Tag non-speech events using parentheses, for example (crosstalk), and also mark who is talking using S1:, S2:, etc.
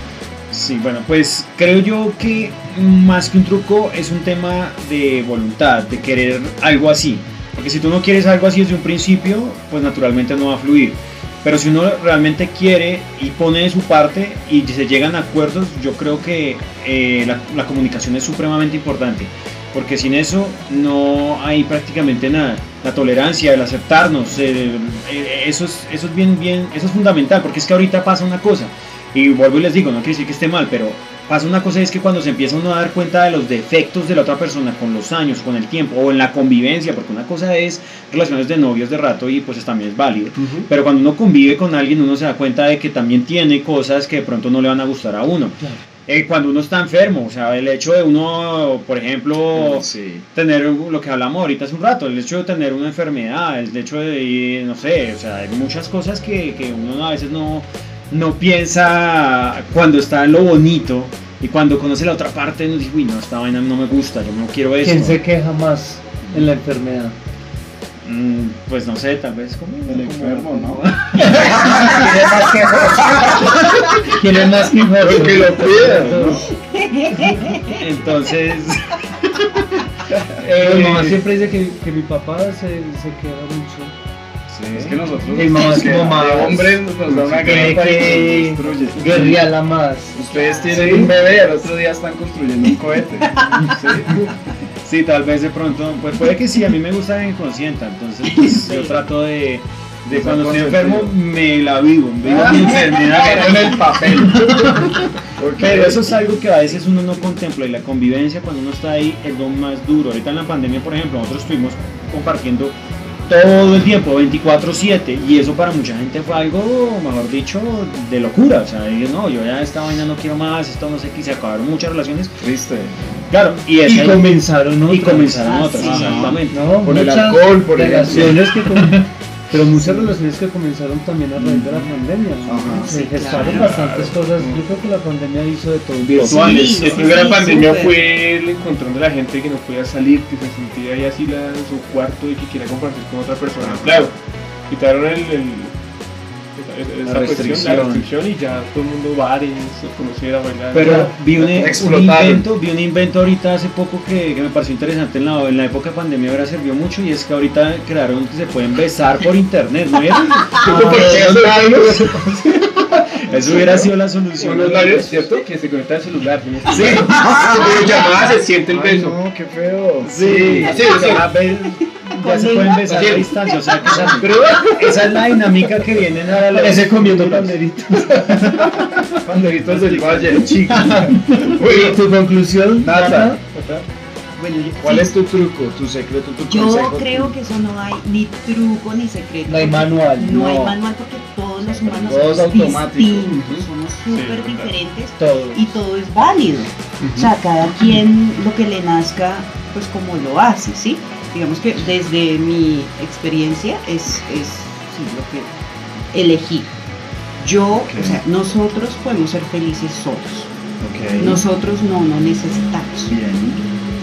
S1: Sí, bueno, pues creo yo que más que un truco es un tema de voluntad, de querer algo así. Porque si tú no quieres algo así desde un principio, pues naturalmente no va a fluir. Pero si uno realmente quiere y pone de su parte y se llegan a acuerdos, yo creo que eh, la, la comunicación es supremamente importante. Porque sin eso no hay prácticamente nada. La tolerancia, el aceptarnos, eh, eh, eso, es, eso es bien, bien, eso es fundamental. Porque es que ahorita pasa una cosa. Y vuelvo y les digo, no quiere decir que esté mal, pero pasa una cosa es que cuando se empieza uno a dar cuenta de los defectos de la otra persona con los años, con el tiempo o en la convivencia, porque una cosa es relaciones de novios de rato y pues también es válido, pero cuando uno convive con alguien uno se da cuenta de que también tiene cosas que de pronto no le van a gustar a uno.
S2: Claro.
S1: Eh, cuando uno está enfermo, o sea, el hecho de uno, por ejemplo,
S3: Sí.
S1: tener lo que hablamos ahorita hace un rato, el hecho de tener una enfermedad, el hecho de, no sé, o sea, hay muchas cosas que, que uno a veces no, no piensa cuando está en lo bonito y cuando conoce la otra parte, uno dice, uy, no, esta vaina no me gusta, yo no quiero eso.
S2: ¿Quién se queja más en la enfermedad?
S1: Mm, pues no sé, tal vez como
S3: El enfermo, ¿no?
S2: ¿Quién es (laughs) más quejoso?
S3: Porque lo cuidan, ¿no?
S1: Entonces,
S2: Mi mamá
S1: eh,
S2: siempre dice que, que mi papá se, se queda mucho.
S3: Es que nosotros,
S2: Mi mamá
S3: que de hombres nos da una y
S2: que
S3: destruye.
S2: guerrearla más.
S3: Ustedes tienen un bebé, al otro día están construyendo un cohete. (laughs) Sí.
S1: Sí, tal vez de pronto, pues puede que sí, a mí me gusta que me consienta, entonces pues, (laughs) yo trato de, de cuando estoy enfermo me la vivo, vivo mi enfermedad.
S3: en el papel. (laughs)
S1: Pero eso es algo que a veces uno no contempla y la convivencia cuando uno está ahí es lo más duro. Ahorita en la pandemia, por ejemplo, nosotros estuvimos compartiendo todo el tiempo, 24/7, y eso para mucha gente fue algo, mejor dicho, de locura. O sea, dije, no, yo ya esta vaina no quiero más, esto no sé qué, se acabaron muchas relaciones
S3: Triste.
S1: Claro, y,
S2: comenzaron otras.
S1: y comenzaron
S4: Ah,
S1: otras,
S4: sí.
S1: exactamente.
S2: ¿no?
S3: Con el alcohol, por ejemplo.
S2: relaciones que (laughs) pero muchas relaciones que comenzaron también a raíz de la pandemia.
S3: Ajá.
S2: Se
S4: Sí,
S2: gestaron
S4: claro.
S2: bastantes cosas. Yo creo que la pandemia hizo de todo.
S5: virtuales.
S4: Sí,
S5: el primera
S4: sí,
S5: pandemia fue el encontrón de la gente que no podía salir, que se sentía ahí así la, en su cuarto y que quería compartir con otra persona. Claro, quitaron el, el- esa,
S1: La
S5: cuestión,
S1: restricción.
S5: la restricción y ya todo el mundo bares, conociera, bailar.
S1: Pero vi un, invento, vi un invento ahorita hace poco que, que me pareció interesante en la, en la época de pandemia, ahora sirvió mucho y es que ahorita crearon que se pueden besar por internet, ¿no vieron? (laughs) Eso hubiera sido la solución.
S5: unos labios, ¿cierto? Que se conecta al celular.
S1: Sí.
S5: llamada se siente el beso.
S3: no, qué feo.
S1: Sí, ya se pueden besar a distancia, o sea que esa, pero esa es la dinámica que vienen ahora los
S2: Ese comiendo panderitos.
S3: Panderitos (laughs) del Valle, (laughs) chica.
S2: ¿Y tu conclusión?
S3: Nata,
S4: Bueno,
S3: ¿cuál
S4: sí,
S3: es tu truco, tu secreto, tu
S4: Yo
S3: consejo?
S4: creo que eso no hay ni truco ni secreto.
S2: No hay manual,
S4: No,
S2: no.
S4: hay manual porque todos los humanos
S3: Todo es
S4: somos distintos, somos súper diferentes
S2: Todo.
S4: y todo es válido. O sea, cada quien lo que le nazca, pues como lo hace, ¿sí? Digamos que desde mi experiencia es, es sí, lo que elegí. Yo, o sea, nosotros podemos ser felices solos.
S3: Ok.
S4: Nosotros no, no necesitamos.
S3: Bien.